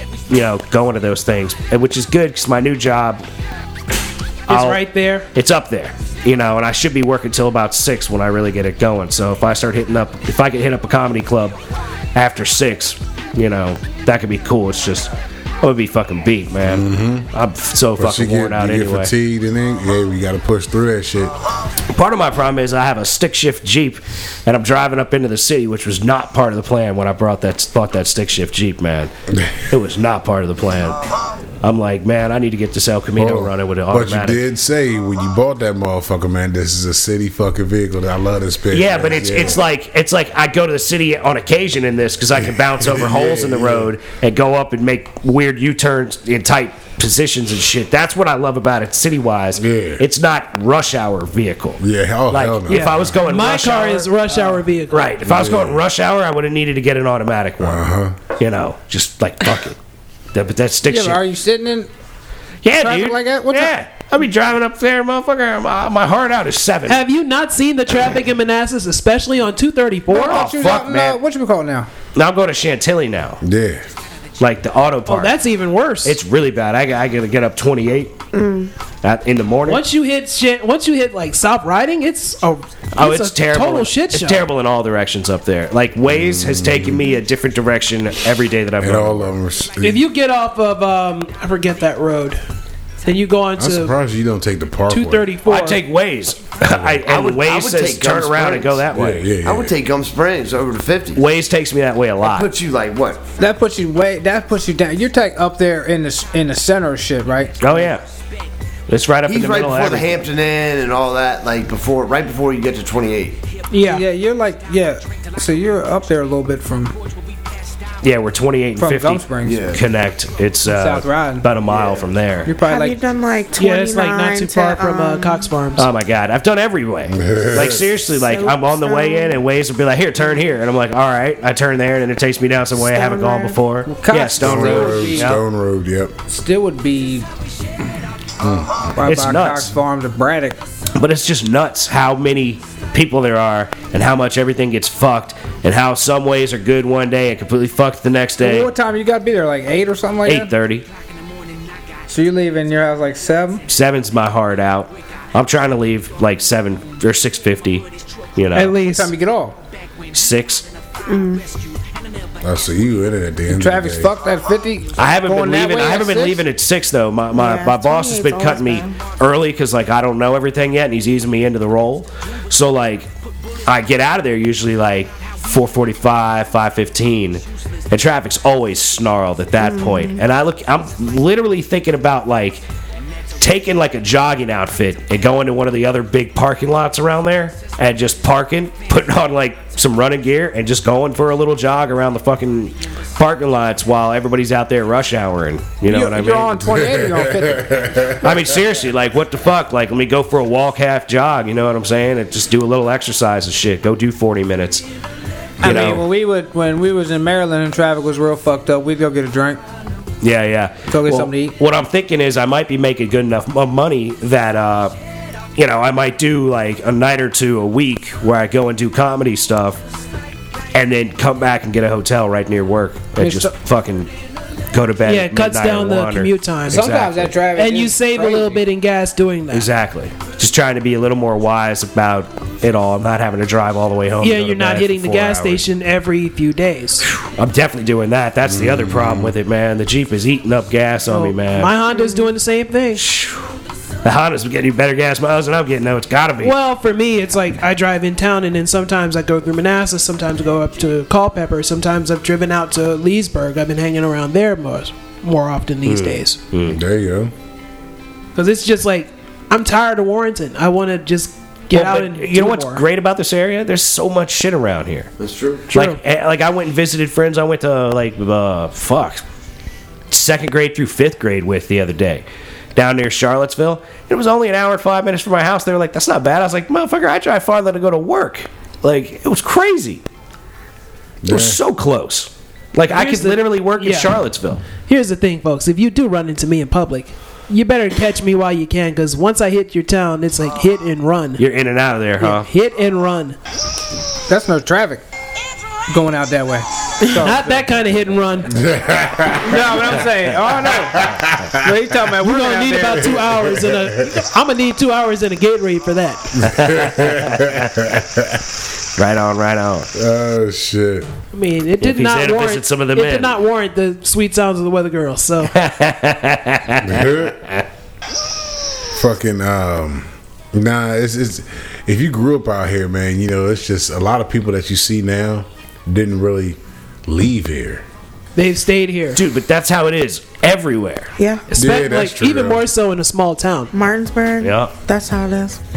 you know, going to those things, and which is good because my new job It's I'll- right there. it's up there, you know, and I should be working till about six when I really get it going. So if I start hitting up, if I could hit up a comedy club after six, you know, that could be cool. It's just I would be fucking beat, man. I'm so But Mm-hmm. you fucking worn get, out you get anyway. fatigued and then yeah, we got to push through that shit. Part of my problem is I have a stick shift Jeep, and I'm driving up into the city, which was not part of the plan when I brought that bought that stick shift Jeep, man. it was not part of the plan. I'm like, man, I need to get this El Camino Oh, running with an but you automatic. did say when you bought that motherfucker, man, this is a city fucking vehicle. I love this picture. Yeah, man. but it's Yeah. it's like it's like I go to the city on occasion in this because I can bounce over Yeah, holes in the yeah. road and go up and make weird U turns in tight positions and shit. That's what I love about it, city wise. Yeah. it's not rush hour vehicle. Yeah, oh, like hell no. if I was going, My rush car hour- uh, is rush hour vehicle. right. If I was going rush hour, I would have needed to get an automatic one. Uh-huh. You know, just like fuck it. That, but that stick Yeah, shit. but are you sitting in? yeah, driving dude. like that? What's yeah, I be driving up there, motherfucker. My, my heart out is seven. Have you not seen the traffic in Manassas, especially on 234? Oh, What you fuck, out in, man. uh, what you call it now? Now I'm going to Chantilly now, yeah. like the auto Oh, park. that's even worse. It's really bad. I, got- I gotta get up 28 at, in the morning. once you hit shit, once you hit like South Riding, it's a Oh, it's, a terrible. total shit it's show. terrible in all directions up there. Like Waze has taken me a different direction every day that I've And all gone. of them are. If you get off of um, I forget that road, and you go on I'm to surprised you don't take the park. two thirty four, I take Waze. I, and would- Waze I would says take turn Gum around and go that Yeah, way. yeah, yeah. I would take Gum Springs over to 50. Waze takes me that way a lot. Put you like what? That puts you way. That puts you down. You're like up there in the s- in the center of shit, right? Oh yeah, it's right up in He's the right middle before of the everything. Hampton Inn and all that. Like before, right before you get to 28. yeah. Yeah, you're like yeah. So you're up there a little bit from yeah, we're 28 and From 50. Gum Springs. Yeah. Connect. It's uh, South Ryan. about a mile from there. you're probably Have like you done like 29 Yeah, it's like not too far to, from uh, um, Cox Farms. Oh my god, I've done every way. like seriously, like So- I'm on the way so- in and Waze will be like, "Here, turn here," and I'm like, "All right." I turn there and then it takes me down some way I haven't Stone gone Road. before. Cox- yeah, Stone Stone Road. Road. Yep. Stone Road. Yep. still would be right It's by nuts. Cox Farm to Braddock. But it's just nuts how many people there are and how much everything gets fucked and how some ways are good one day and completely fucked the next day. What time you got to be there? Like eight or something like Eight that. thirty. So you leaving your house like seven. Seven's my heart out. I'm trying to leave like seven or six fifty. You know, At What least time you get off? six. I see you in it at the end. Traffic's of the day. fucked at fifty. I haven't been Going that leaving. way I at haven't been six? leaving at six though. My my, Yeah, my boss has 28 's been cutting me always early because like I don't know everything yet, and he's easing me into the role. So like, I get out of there usually like four forty five, five fifteen, and traffic's always snarled at that point. And I look, I'm literally thinking about like taking like a jogging outfit and going to one of the other big parking lots around there and just parking, putting on like some running gear and just going for a little jog around the fucking parking lots while everybody's out there rush houring. You know You, what I mean? you're on twenty eight. You're on fifty. I mean, seriously, like, what the fuck? Like, let me go for a walk, half jog, you know what I'm saying? And just do a little exercise and shit. Go do 40 minutes. You I know? mean, when we would when we was in Maryland and traffic was real fucked up, we'd go get a drink. Yeah, yeah. Go get something to eat. What I'm thinking is I might be making good enough mo- money that uh, you know I might do like a night or two a week where I go and do comedy stuff, and then come back and get a hotel right near work and It's just so- fucking go to bed. Yeah, at it cuts midnight or down the one or- commute time. Sometimes that traffic and you is save a crazy. little bit in gas doing that. Exactly. Just trying to be a little more wise about it all. I'm not having to drive all the way home. to Yeah, go to you're bed not for hitting the four gas hours. station every few days. I'm definitely doing that. That's the Oh, other problem with it, man. The Jeep is eating up gas on me, man. My Honda's doing the same thing. The Honda's getting better gas miles than I'm getting. though. it's gotta be. Well, for me, it's like I drive in town, and then sometimes I go through Manassas, sometimes I go up to Culpeper, sometimes I've driven out to Leesburg. I've been hanging around there more, more often Hmm. these days. 'Cause days There you go. because it's just like I'm tired of Warrington. I want to just get Well, out but and you know do what's more. great about this area? There's so much shit around here. That's true. Like, eh, like I went and visited friends. I went to like uh, fuck, second grade through fifth grade with the other day, down near Charlottesville. It was only an hour and five minutes from my house. They were like, "That's not bad." I was like, "Motherfucker, I drive farther to go to work." Like it was crazy. We're so close. Like I Here's could the- literally work in yeah. Charlottesville. Here's the thing, folks. If you do run into me in public, you better catch me while you can, because once I hit your town, it's like hit and run. You're in and out of there, huh? Hit and run. That's no traffic going out that way. So, Not that kind of hit and run. no, what I'm saying. Oh no. What you talking about? We're We're gonna need about two hours in a. I'm gonna need two hours in a Gatorade for that. Right on, right on. Oh shit. I mean, it he's did there not to warrant visit some of the it men. did not warrant the sweet sounds of the Weather Girls. So Fucking um nah, it's it's if you grew up out here, man, you know, it's just a lot of people that you see now didn't really leave here. they've stayed here, Dude, but that's how it is everywhere. Yeah. Expect- Yeah, that's like true, even though. more so in a small town Martinsburg. Yeah. That's how it is.